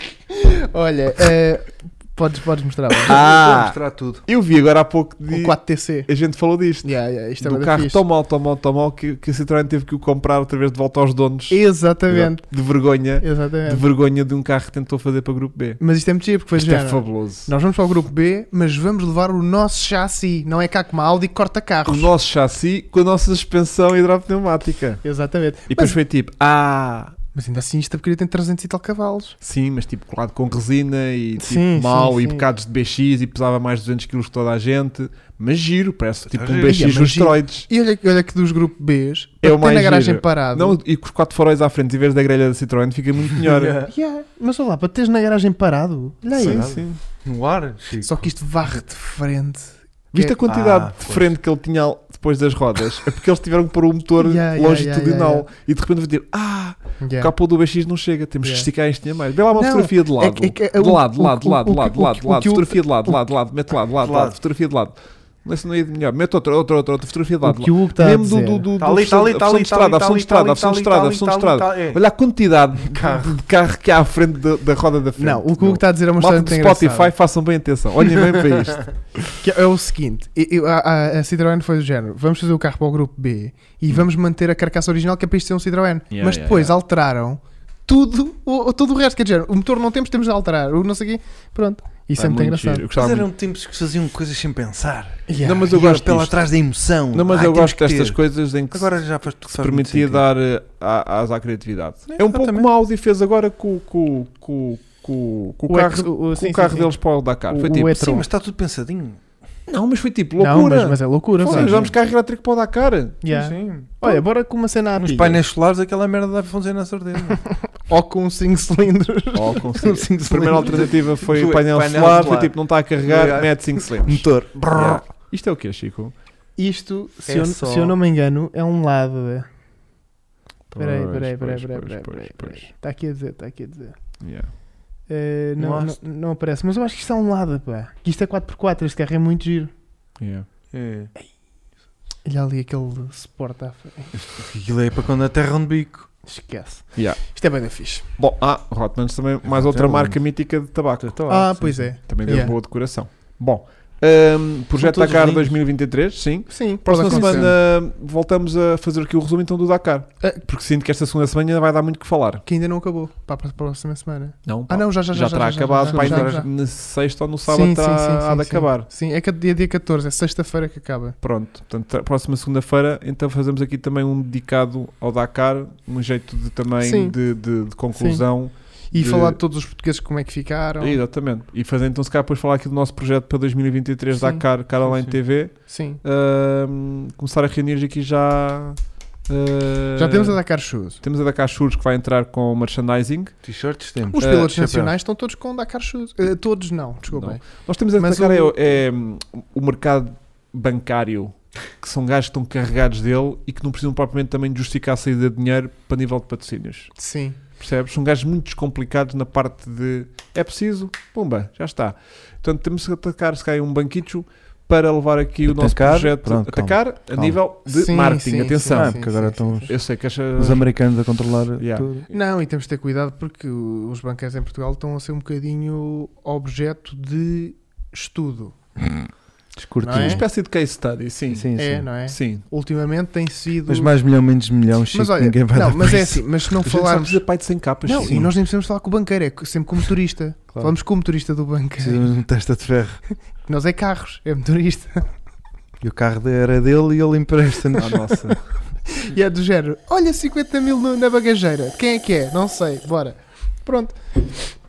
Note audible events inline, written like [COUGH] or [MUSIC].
Olha, eh, podes, podes [LAUGHS] mostrar. vai. Vou ah! mostrar tudo. [LAUGHS] Eu vi agora há pouco de. o 4TC. A gente falou disto. Yeah, yeah, isto é do bué da carro fixe. tão mal, tão mal, tão mal que, que a Citroën teve que o comprar outra vez de volta aos donos Exatamente. É. de vergonha. de Exatamente. vergonha de um carro que tentou fazer para o grupo B. Mas isto é muito giro, porque foi Isto já. é fabuloso. Nós vamos para o grupo B, mas vamos levar o nosso chassi. Não é cá como a Audi que corta O carros. nosso chassi com a nossa suspensão hidropneumática. Exatamente. E depois Mas- foi tipo, ah, Mas ainda assim, esta porcaria tem 300 e tal cavalos. Sim, mas tipo colado com resina e tipo Sim, mau sim, e sim. bocados de BX e pesava mais de 200 kg que toda a gente. Mas giro, parece tipo um é giro. BX Ia, mas dos giro. droides. E olha, olha que dos grupo Bs, É o para ter na mais garagem giro. parado. Não, e com os quatro faróis à frente em vez da grelha da Citroën fica muito melhor. Yeah, mas [LAUGHS] olha lá, para teres na garagem parado, olha aí. Sim. sim. No ar, Chico. Só que isto varre de frente. é? Viste a quantidade Ah, de pois. frente que ele tinha al- depois das rodas? É porque eles tiveram que pôr o motor [LAUGHS] Yeah, yeah, longitudinal yeah, yeah, e de repente vão dizer: Ah, o Yeah. capô do BX não chega, temos que Yeah. esticar isto ainda mais. Vê lá uma É. Não, fotografia de lado. é que- é que- de o- lado, de lado, de o- o- lado, de o- lado, de o- lado, de o- lado, que o- fotografia de lado, de lado, de lado, mete de lado, de lado, de De lado, lado. fotografia de lado. Não, Isso não ia de melhor, mete outra, outra, outra, outra fotografia de O lado. de que o é. Hugo está lado. a Mesmo dizer. do, do, do, Está Tá ali, da está ali, está versão ali, de está ali, estrada, a está versão de ali, estrada, a está versão de ali, estrada, a versão está ali, de estrada. está ali, está ali. Olha a quantidade [LAUGHS] de Carro. de carro que há à frente da, da roda da frente. Não, o que o Hugo está a dizer é uma história Malta do muito Spotify, engraçada. façam bem atenção. Olhem bem para isto. Que é o seguinte: eu- eu- a, a- a Citroën foi do género. Vamos fazer o carro para o grupo B e Hum. vamos manter a carcaça original que é para isto ser um Citroën. Yeah, Mas yeah, depois yeah. alteraram tudo o, o- todo o resto. Quer dizer, o motor não temos, temos de alterar. O não sei o quê. Pronto. Isso é, Pá, muito engraçado. giro. Eu gostava Mas muito eram tempos que faziam coisas sem pensar. Yeah. Não, mas eu Iam gosto um pela disto. atrás da emoção. Não, mas Ah, eu temos gosto que ter. destas coisas em que Agora já faz tudo se permitia dar eh, à- às à criatividade. Tá É, um pouco exatamente. como a Audi fez agora com, com, com, com, com o é carro, X- com o sim, sim, carro sim. deles para o Dakar. O- Foi o tipo, E-tron. Sim, mas está tudo pensadinho. não, mas foi tipo Não, loucura. um mas, mas é loucura. Foda-se, velho. vamos carro elétrico para o Dakar. Yeah. Sim. Olha, bora com uma cena à Nos pilha. painéis solares aquela merda deve funcionar na certeza. Ou com 5 cilindros. Oh, [LAUGHS] consigo. Cinco a primeira cilindros. alternativa foi o Foi painel, painel solar, solar. foi tipo, não está a carregar, Yeah. mete 5 cilindros. [LAUGHS] Motor. Yeah. Isto é o quê, Chico? Isto, se, É eu, só- se eu não me engano, é um lado. é. Peraí, Pois, pois, peraí, peraí, peraí, pois, peraí, pois, peraí. pois. peraí. Está aqui a dizer, está aqui a dizer. Yeah. Eh, Não não, não, acho- não aparece, mas eu acho que isto é um lado, pá. Que isto é 4x4, este carro é muito giro. Yeah. É. Olha ali aquele suporte à frente. Aquilo é para quando a terra um bico. Esquece. Yeah. Isto é bem da fixe. Bom, ah, Rotmans também, mais Até outra onde? marca mítica de tabaco. Ah, pois é. Também deu Yeah. boa decoração. Bom, ahm, Projeto todos Dakar lindos. 2023, sim. Sim, Próxima pode acontecer. semana Então, voltamos a fazer aqui o resumo então do Dakar. Ah. Porque sinto que esta segunda semana ainda vai dar muito o que falar. Que ainda não acabou. Para a próxima semana. Não, Ah, não, já, já, já, já. terá já, já, acabado. já, para já, entrar já. na sexta ou no sábado Sim, terá sim, sim, há de sim, acabar. Sim, é que é dia, dia 14, é sexta-feira que acaba. Pronto, portanto, tra- próxima segunda-feira, então fazemos aqui também um dedicado ao Dakar, um jeito de também Sim. de, de- de conclusão. E De- falar de todos os portugueses como é que ficaram. Exatamente. E fazer então, se calhar, depois falar aqui do nosso projeto para 2023 Sim. Dakar, Caroline sim. TV. Sim. Ahm, começar a reunir aqui já. ah, Já temos a Dakar Shoes. Temos a Dakar Shoes que vai entrar com o merchandising. T-shirts temos. Os Eh, pilotos chapéu. nacionais estão todos com Dakar Shoes. Eh, todos não, desculpem. Nós temos a Mas Dakar o- é, é, hum, o mercado bancário, que são gajos que estão carregados dele e que não precisam propriamente também de justificar a saída de dinheiro para nível de patrocínios. Sim. Percebes? São gajos muito descomplicados na parte de é preciso, pumba, já está. Portanto, temos que atacar, se calhar, um banquicho para levar aqui o nosso Atacar, projeto pronto, atacar a calma. nível de Sim, marketing. sim, Atenção. Ah, Sim, porque sim, agora sim, estão sim. Eu sei que esta- os americanos a controlar Yeah. tudo. Não, e temos de ter cuidado porque o- os banqueiros em Portugal estão a ser um bocadinho objeto de estudo. Descurtido. Não Uma é? espécie de case study, sim. Sim, é, sim. não é? Sim. Ultimamente tem sido. Mas mais milhão, menos milhão, Chico, Mas olha, ninguém vai não, dar mas por é isso. assim, mas se não A gente só falarmos. precisa de pai de 100 capas. Não, sim. e nós nem precisamos falar com o banqueiro, é co- sempre com o motorista. Claro. Falamos com o motorista do banqueiro. Precisamos de um testa de ferro. Nós é carros, é motorista. [LAUGHS] E o carro era dele e ele empresta-nos. Ah, nossa. E é do género: olha 50 mil no- na bagageira, de quem é que é? Não sei, bora. Pronto.